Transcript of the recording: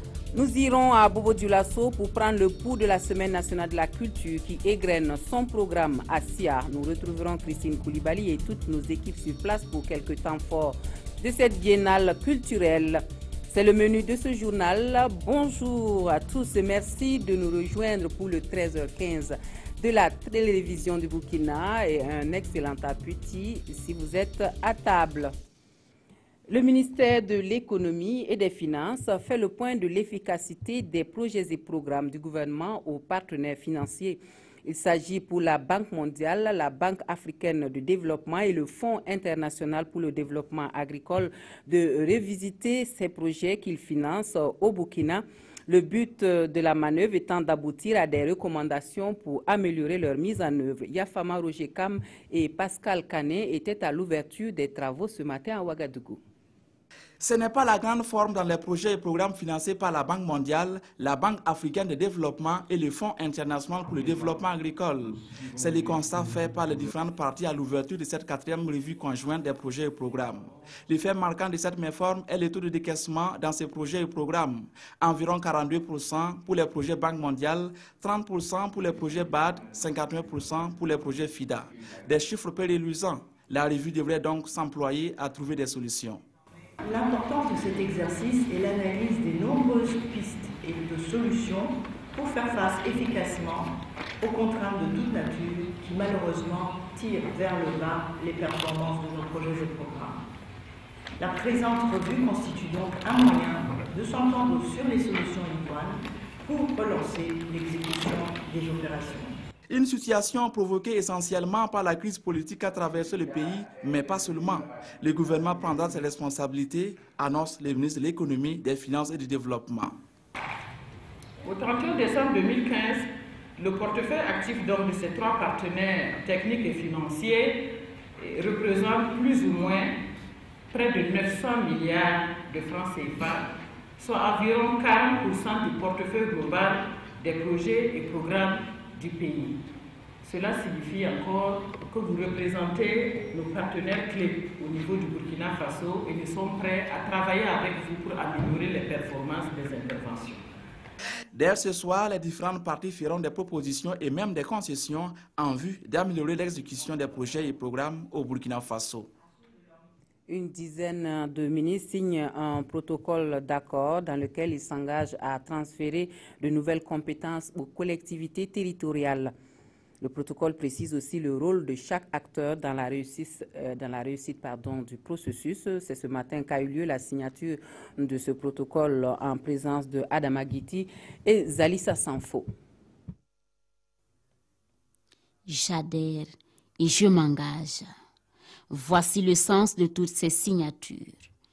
Nous irons à Bobo Dioulasso pour prendre le pouls de la Semaine nationale de la culture qui égrène son programme à SIA. Nous retrouverons Christine Koulibaly et toutes nos équipes sur place pour quelques temps forts de cette biennale culturelle. C'est le menu de ce journal. Bonjour à tous et merci de nous rejoindre pour le 13h15 de la télévision du Burkina et un excellent appétit si vous êtes à table. Le ministère de l'économie et des finances fait le point de l'efficacité des projets et programmes du gouvernement aux partenaires financiers. Il s'agit pour la Banque mondiale, la Banque africaine de développement et le Fonds international pour le développement agricole de revisiter ces projets qu'ils financent au Burkina. Le but de la manœuvre étant d'aboutir à des recommandations pour améliorer leur mise en œuvre. Yafama Roger Kam et Pascal Canet étaient à l'ouverture des travaux ce matin à Ouagadougou. Ce n'est pas la grande forme dans les projets et programmes financés par la Banque mondiale, la Banque africaine de développement et le Fonds international pour le développement agricole. C'est le constat fait par les différentes parties à l'ouverture de cette quatrième revue conjointe des projets et programmes. L'effet marquant de cette méforme est le taux de décaissement dans ces projets et programmes. Environ 42% pour les projets Banque mondiale, 30% pour les projets BAD, 51% pour les projets FIDA. Des chiffres peu. La revue devrait donc s'employer à trouver des solutions. L'importance de cet exercice est l'analyse des nombreuses pistes et de solutions pour faire face efficacement aux contraintes de toute nature qui malheureusement tirent vers le bas les performances de nos projets et programmes. La présente revue constitue donc un moyen de s'entendre sur les solutions idoines pour relancer l'exécution des opérations. Une situation provoquée essentiellement par la crise politique à traversé le pays, mais pas seulement. Le gouvernement prendra ses responsabilités, annonce le ministre de l'économie, des finances et du développement. Au 31 décembre 2015, le portefeuille actif d'or de ces trois partenaires techniques et financiers représente plus ou moins près de 900 milliards de francs CFA, soit environ 40% du portefeuille global des projets et programmes du pays. Cela signifie encore que vous représentez nos partenaires clés au niveau du Burkina Faso et nous sommes prêts à travailler avec vous pour améliorer les performances des interventions. Dès ce soir, les différentes parties feront des propositions et même des concessions en vue d'améliorer l'exécution des projets et programmes au Burkina Faso. Une dizaine de ministres signent un protocole d'accord dans lequel ils s'engagent à transférer de nouvelles compétences aux collectivités territoriales. Le protocole précise aussi le rôle de chaque acteur dans la réussite, euh, réussite du processus. C'est ce matin qu'a eu lieu la signature de ce protocole en présence de Adama Guiti et Zalissa Sanfo. J'adhère et je m'engage. Voici le sens de toutes ces signatures.